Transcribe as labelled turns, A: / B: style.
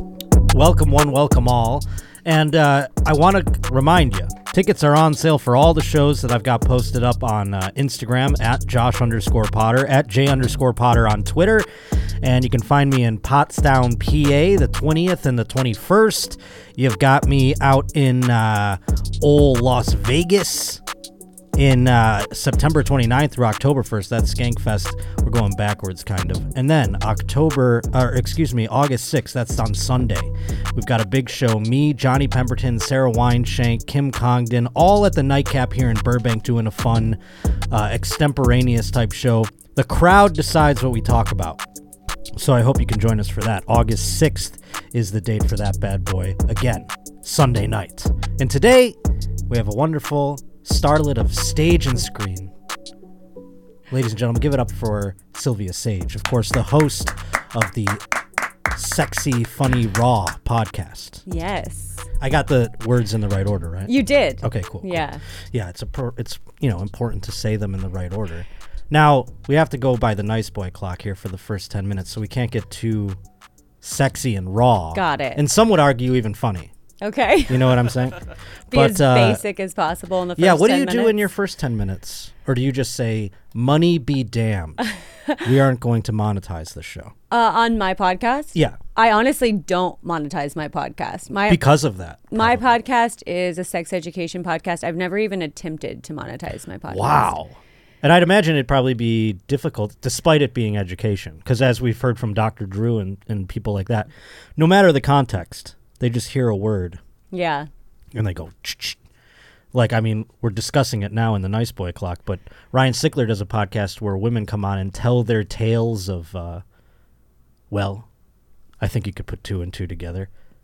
A: Welcome one, welcome all. And uh, I want to remind you, tickets are on sale for all the shows that I've got posted up on uh, Instagram at Josh underscore Potter, at J underscore Potter on Twitter. And you can find me in Pottstown, PA, the 20th and the 21st. You've got me out in uh, old Las Vegas in uh, September 29th through October 1st. That's Skankfest. We're going backwards, kind of. And then October, or excuse me, August 6th. That's on Sunday. We've got a big show. Me, Johnny Pemberton, Sarah Wineshank, Kim Congdon, all at the Nightcap here in Burbank, doing a fun, uh, extemporaneous type show. The crowd decides what we talk about. So I hope you can join us for that. August 6th is the date for that bad boy. Again, Sunday night. And today, we have a wonderful starlet of stage and screen. Ladies and gentlemen, give it up for Sylvia Sage, of course, the host of the Sexy Funny Raw podcast.
B: Yes.
A: I got the words in the right order, right?
B: You did.
A: Okay, cool. cool.
B: Yeah.
A: Yeah, it's a pro- it's you know important to say them in the right order. Now we have to go by the nice boy clock here for the first ten minutes, so we can't get too sexy and raw.
B: Got it.
A: And some would argue even funny.
B: Okay.
A: You know what I'm saying?
B: Be as basic as possible in the first
A: uh, yeah, what do
B: 10
A: you do in
B: minutes.
A: your first ten minutes, or do you just say money be damned? we aren't going to monetize this show.
B: uh, on my podcast?
A: Yeah.
B: I honestly don't monetize my podcast. My
A: Because of that.
B: my podcast is a sex education podcast. I've never even attempted to monetize my podcast.
A: Wow. And I'd imagine it'd probably be difficult, despite it being education, because as we've heard from Dr. Drew and, and people like that, no matter the context, they just hear a word
B: Yeah.
A: and they go. "Ch-ch-ch." Like, I mean, we're discussing it now in the Nice Boy Clock, but Ryan Sickler does a podcast where women come on and tell their tales of, uh, well, I think you could put two and two together.